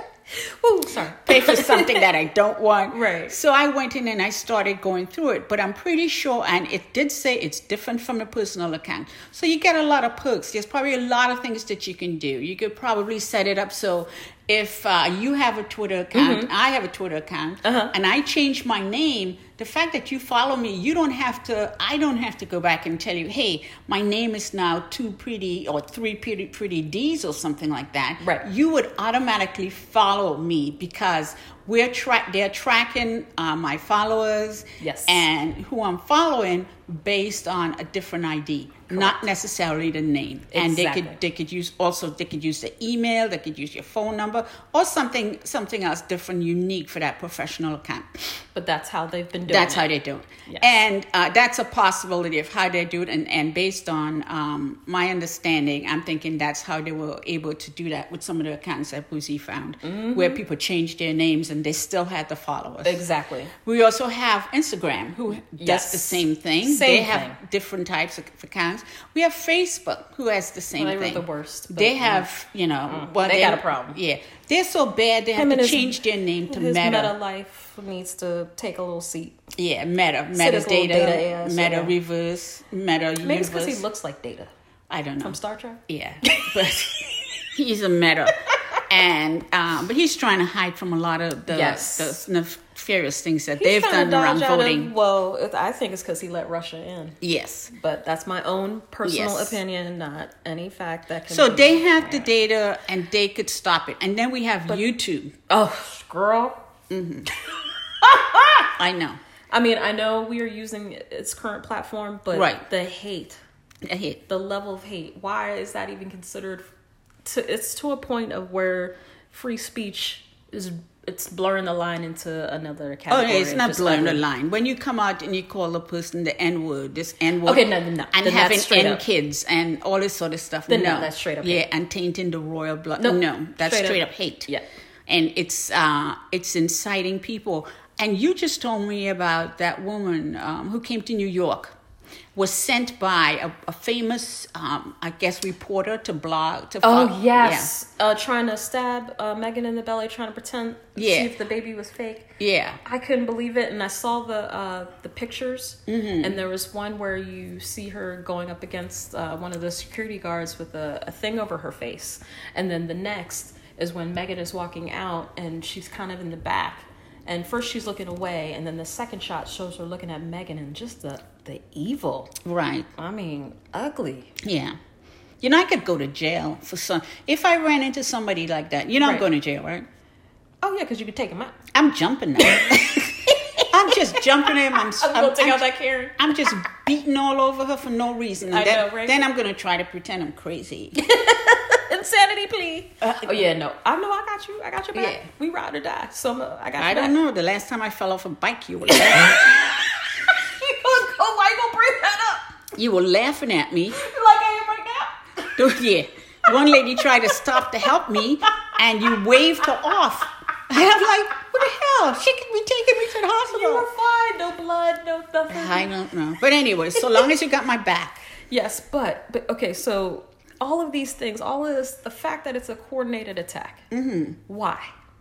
Ooh, sorry. pay for something that I don't want. Right. So I went in and I started going through it, but I'm pretty sure, and it did say it's different from a personal account. So you get a lot of perks. There's probably a lot of things that you can do. You could probably set it up so if uh, you have a Twitter account, Mm-hmm. I have a Twitter account, Uh-huh. and I change my name. The fact that you follow me, you don't have to. I don't have to go back and tell you, "Hey, my name is now two pretty or three pretty pretty D's or something like that." Right. You would automatically follow me because we're tra- they're tracking uh, my followers Yes. and who I'm following based on a different ID, not necessarily the name. And they could Exactly. they could use also they could use the email, they could use your phone number or something something else different, unique for that professional account. But that's how they've been doing. That's it. how they do it. Yes. And uh, that's a possibility of how they do it. And, and based on um, my understanding, I'm thinking that's how they were able to do that with some of the accounts that Boozy found, Mm-hmm. where people changed their names and they still had the followers. exactly. We also have Instagram, who does Yes. the same thing. Same they have thing. different types of accounts. We have Facebook, who has the same They were thing. the worst, but, They mm. have, you know, well, they got a problem. Yeah, They're so bad they Him have and to his- change their name to His Meta. meta life needs to take a little seat. Yeah, Meta, Said his little metadata, data ass, Meta yeah. Reverse, Meta Maybe it's Universe. because he looks like Data I don't know. from Star Trek. Yeah, but he's a meta, and um, but he's trying to hide from a lot of the, Yes. the nefarious things that He's they've trying done to around dodge out of- voting. well, it- I think it's because he let Russia in. yes. But that's my own personal Yes. opinion, not any fact that can. So be- they have the data, and they could stop it. And then we have YouTube. Oh, girl. I know. I mean, I know we are using its current platform, but Right. the hate, A hit. the level of hate, why is that even considered? To, it's to a point of where free speech is it's blurring the line into another Oh, category. yeah, it's of not just blurring the ugly. line. When you come out and you call a person the N word, this N word. Okay, no, no, no. And Then that's having straight N up. kids and all this sort of stuff. Then no, no, that's straight up Yeah, hate. and tainting the royal blood. Nope. No, that's straight, Straight up. up. hate. Yeah. And it's uh, it's inciting people. And you just told me about that woman um, who came to New York, was sent by a, a famous, um, I guess, reporter to blog to. Oh fo- yes, uh, trying to stab uh, Megan in the belly, trying to pretend Yeah. see if the baby was fake. Yeah. I couldn't believe it, and I saw the uh, the pictures, and there was one where you see her going up against uh, one of the security guards with a, a thing over her face, and then the next is when Megan is walking out, and she's kind of in the back, and first she's looking away, and then the second shot shows her looking at Megan, and just the the evil. yeah. Right. I mean, ugly. Yeah. You know, I could go to jail for some. If I ran into somebody like that, you know, I'm Right. going to jail, right? Oh yeah, because you could take him out. I'm jumping them. I'm just jumping him. I'm, I'm I'm, Oh, gonna take I'm- out that Karen. I'm just beating all over her for no reason. And I then, know, right? then I'm going to try to pretend I'm crazy. Insanity plea. oh yeah, no. I know. I got you. I got your back. Yeah. We ride or die. So I'm, uh, I got. I your don't back. know. The last time I fell off a bike, you were laughing, you gonna go? Why you gonna bring that up? you were laughing at me. Like I am right now. yeah. One lady tried to stop to help me, and you waved her off. And I'm like, what the hell? She could be taking me to the hospital. You were fine. No blood. No nothing. I don't know. But anyway, so long as you got my back. Yes, but but okay. So all of these things, all of this, the fact that it's a coordinated attack. Mm-hmm. Why?